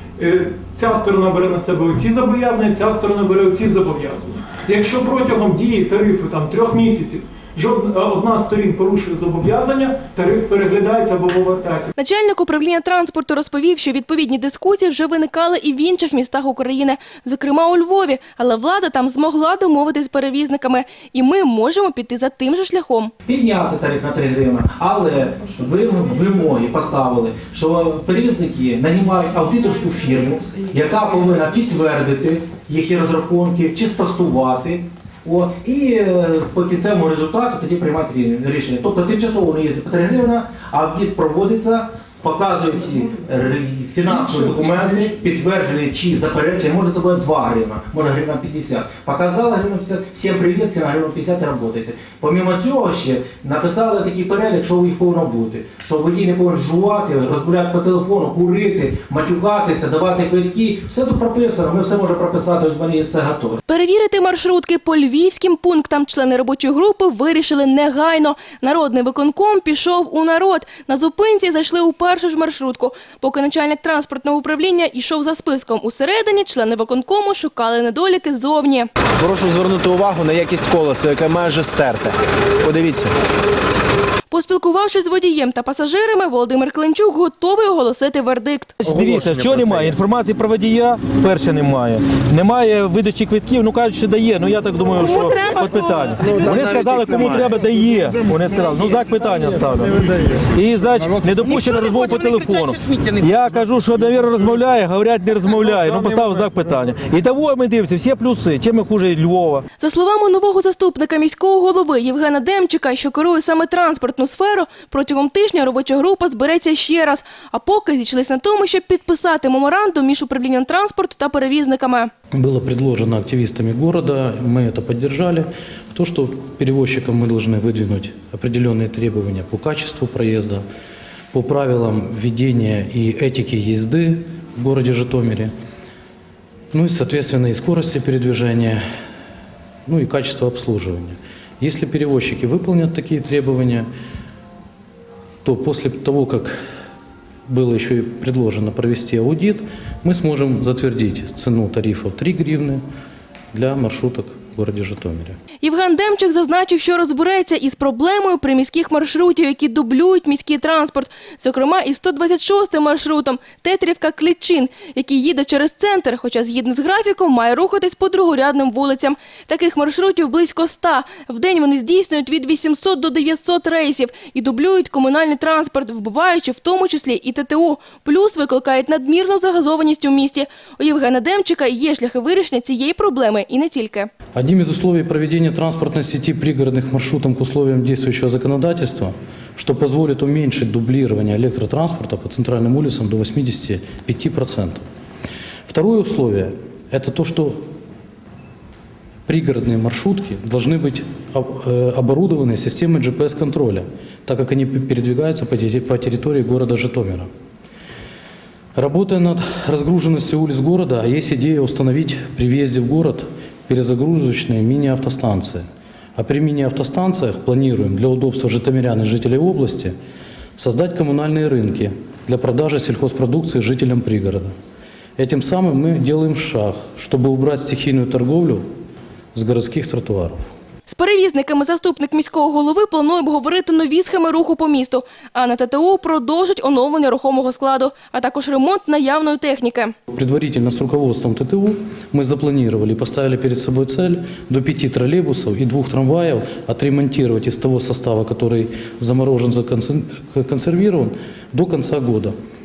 Е, Ця сторона бере на себе ці зобов'язання, ця сторона бере ці зобов'язання. Якщо протягом дії тарифу там трьох місяців жодна одна з сторін порушує зобов'язання, тариф переглядається або повертається. Начальник управління транспорту розповів, що відповідні дискусії вже виникали і в інших містах України, зокрема у Львові, але влада там змогла домовитись з перевізниками, і ми можемо піти за тим же шляхом. підняти тариф на 3 гривні, але ви вимоги поставили, що перевізники нанімають аудиторську фірму, яка повинна підтвердити їхні розрахунки чи спростувати. О, і е, по кінцевому результату тоді приймати рішення. Тобто тимчасово не є по 3 гривні, а аудит проводиться, показують е, фінансові документи, підтверджені чи заперечення, може це буде 2 гривна, може гривна 50. Показала гривна 50, всім привіт, ціна гривна 50 і. Помімо цього ще написали такий перелік, що їх повинно бути. Що водій не повинен жувати, розмовляти по телефону, курити, матюкатися, давати квитки. Все тут прописано, ми все можемо прописати, ось в все готове. Перевірити маршрутки по львівським пунктам члени робочої групи вирішили негайно. Народний виконком пішов у народ. На зупинці зайшли у першу ж маршрутку. Поки начальник транспортного управління йшов за списком усередині, члени виконкому шукали недоліки зовні. Прошу звернути увагу на якість колеса, яке майже стерте. Подивіться. Поспілкувавшись з водієм та пасажирами, Володимир Клинчук готовий оголосити вердикт. Дивіться, чого немає? Інформації про водія перше немає. Немає видачі квитків, ну кажуть, що дає. Ну я так думаю, що от питання. Вони сказали, кому треба дає. Вони сказали, ну так питання ставлю. І значить, не допущено розмову по телефону. Я кажу, що навіра розмовляє, говорять, не розмовляє. Ну поставив знак питання. І того ми дивимося, всі плюси. Чим ми хуже Львова. За словами нового заступника міського голови Євгена Демчика, що керує саме економічну протягом тижня робоча група збереться ще раз. А поки зійшлися на тому, щоб підписати меморандум між управлінням транспорту та перевізниками. Було предложено активістами міста, ми це підтримали. То, що перевозчикам ми повинні видвинути определенні требування по качеству проїзду, по правилам ведення і етики їзди в місті Житомирі, ну і, соответственно, і скорості передвиження, ну і качество обслуживания. Если перевозчики выполнят такие требования, то после того, как было еще и предложено провести аудит, мы сможем затвердить цену тарифов 3 гривны для маршруток в городе Житомире. Євген Демчик зазначив, що розбереться із проблемою приміських маршрутів, які дублюють міський транспорт, зокрема із 126 маршрутом Тетрівка-Клітчин, який їде через центр, хоча згідно з графіком має рухатись по другорядним вулицям. Таких маршрутів близько 100. В день вони здійснюють від 800 до 900 рейсів і дублюють комунальний транспорт, вбиваючи в тому числі і ТТУ. Плюс викликають надмірну загазованість у місті. У Євгена Демчика є шляхи вирішення цієї проблеми і не тільки. Одним из условий проведения транспортной сети пригородных маршрутом к условиям действующего законодательства, что позволит уменьшить дублирование электротранспорта по центральным улицам до 85%. Второе условие – это то, что пригородные маршрутки должны быть э, оборудованы системой GPS-контроля, так как они передвигаются по терри- по территории города Житомира. Работая над разгруженностью улиц города, есть идея установить при въезде в город перезагрузочные мини-автостанции. А при мини-автостанциях планируем для удобства житомирян и жителей области создать коммунальные рынки для продажи сельхозпродукции жителям пригорода. Этим самым мы делаем шаг, чтобы убрать стихийную торговлю с городских тротуаров. З перевізниками заступник міського голови планує обговорити нові схеми руху по місту. А на ТТУ продовжить оновлення рухомого складу, а також ремонт наявної техніки. Предварительно з руководством ТТУ ми запланували, поставили перед собою цель до п'яти тролейбусів і двох трамваїв отремонтувати з того составу, який заморожен, законсервирован, до кінця року,